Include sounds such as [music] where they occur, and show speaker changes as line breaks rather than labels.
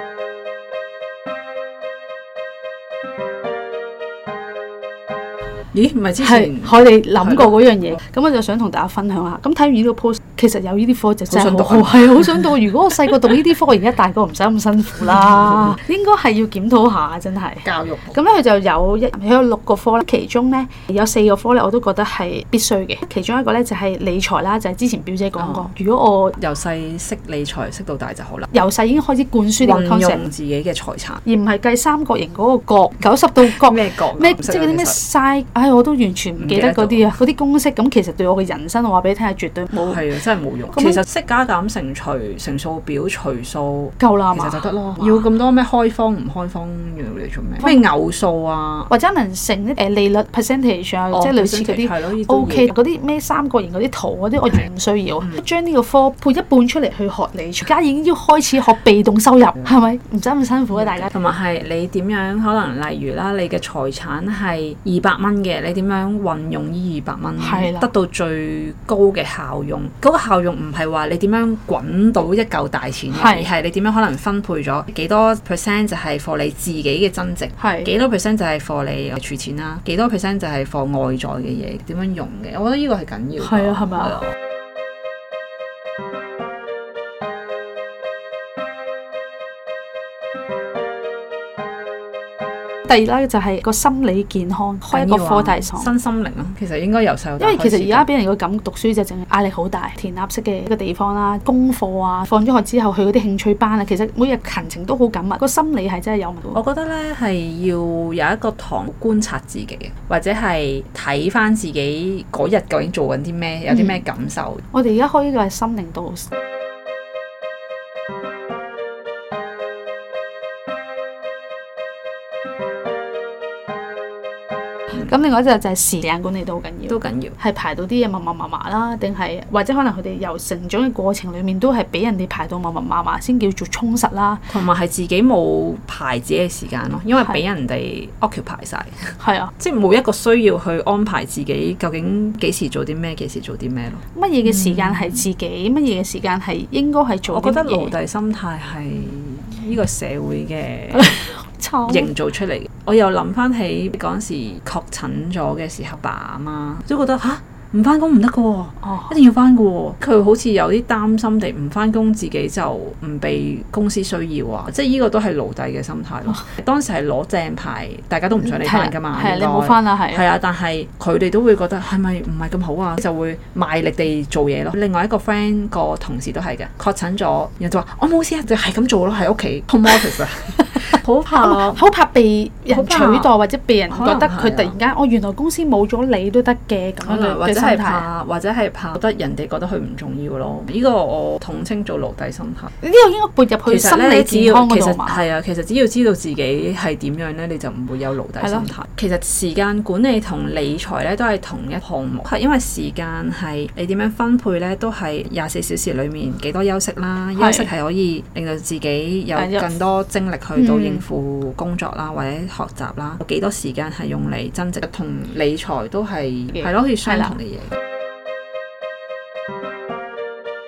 咦？唔係之
係
前
我哋諗過嗰樣嘢，咁我就想同大家分享下。咁睇完呢個 post，其實有呢啲科就真係好
好啊
好，係啊好想到。如果我細個讀呢啲科，我而家大個唔使咁辛苦
[laughs]
啦，應該係要檢討下，真係。
教育
咁咧佢就有一佢有六個科啦，其中咧有四個科咧我都覺得係必須嘅，其中一個咧就係理財啦，就係之前表姐講過
哦，
如果我
由細識理財，識到大就好啦。
由細已經開始灌輸呢個
運
concept，
用自己嘅財產，
而唔係計三角形嗰個角九十度角。
咩角
咩
唔
即係
識
嗰
啊
啲咩
其實
size，唉，我都完全唔記得嗰
唔記
啲啊，嗰啲公式咁，其實對我嘅人生，我話俾你聽係絕對冇
係啊，真係冇用。
咁樣
其實識加減乘除、乘數表、除數，
夠啦
其實就
嘛。
得咯。啊要咁多咩開方唔開方要嚟做咩？咩偶數啊？
或者能成啲誒利率 percentage 啊，即係類似嗰啲。
哦係咯呢啲嘢嗯
O K 嗰啲咩三角形嗰啲圖嗰啲，我完全唔需要。將呢個科配一半出嚟去學理財，而家已經要開始學被動收入，
嗯
係咪？唔使咁辛苦啊，大家。
同埋係你點樣可能例如啦，你嘅財產係二百蚊嘅，你點樣運用呢二百
係啦
蚊，得到最高嘅效用？嗰、個效用唔係話你點樣滾到一嚿大錢嘅，
係
而係你點樣可能分配咗幾多 percent 就係 for 你自己嘅增值。
係
幾多 percent 就係 for 你儲錢啦，幾多 percent 就係 for 外在嘅嘢點樣用嘅，我覺得呢個係緊要㗎。
係啊係咪啊
係啊？
第二啦，就係個心理健康，開一個科大堂。
新啊心靈啊，其實應該由細到
因
大
為其
開始
實而家俾人個感覺讀書就淨係壓力好大，填鴨式嘅一個地方啦，功課啊，放咗學之後去嗰啲興趣班啊，其實每日行程都好緊密，個心理係真係有問題。
我覺得咧係要有一個堂觀察自己，或者係睇翻自己嗰日究竟做緊啲咩，有啲咩感受。
我哋而家開呢個係心靈導師。咁另外一隻就係時間管理都好緊要
都。緊要，
係排到啲嘢密密麻麻啦，定係或者可能佢哋由成長嘅過程裡面都係俾人哋排到密密麻麻先叫做充實啦。
同埋係自己冇排自己嘅時間咯，因為
係
俾人哋
嗯
occupy 晒，
係啊，
即係冇一個需要去安排自己究竟幾時做啲咩，幾時做啲咩咯。
乜嘢嘅時間係自己，乜嘢嘅時間係應該係
嗯我
做
覺
啲
得
乜
奴
嘢？
隸心態係呢個社
[laughs]
會嘅。
操
營造出嚟嘅。我又諗翻起嗰陣時確診咗嘅時候，爸阿媽都覺得吓，唔翻工唔得嘅喎，
哦
一定要翻嘅喎。佢好似有啲擔心地唔翻工，自己就唔被公司需要
嗯
啊。即係呢個都係奴隸嘅心態咯。當時係攞正牌，大家都唔想你翻㗎
哦
嘛。
係啊，
應
你
該
冇。翻啦，係啊
係啊，但係佢哋都會覺得係咪唔係咁好啊？就會賣力地做嘢咯。另外一個 friend 個同事都係嘅，確診咗，然後就話我冇事啊，就係咁做咯，喺屋企 home
[laughs]
office 啊，好怕
好怕被人
好
取
怕
代，或者被人覺得佢
可能係啊
突然間，哦，原來公司冇咗你都得嘅咁
可
樣
能或
嘅嘅
者
心
係
態。
怕，或者係怕覺得人哋覺得佢唔重要咯。呢、個我統稱做奴隸心態。
呢個應該撥入去
其實
心
咧，
理
你只
健
要
康
其
嗰度
實
嘛。
係啊，其實只要知道自己係點樣咧，你就唔會有奴隸心
係
態。其實時間管理同理財咧都係同一項目，係因為時間係你點樣分配咧，都係廿四小時裡面幾多休息啦。
係
休息係可以令到自己有
係
更多精力去到
嗯
應付工作啦，或者學習啦。有幾多時間係用嚟增值，同理財都係
嘅
係咯，好似相
係啦
同嘅嘢。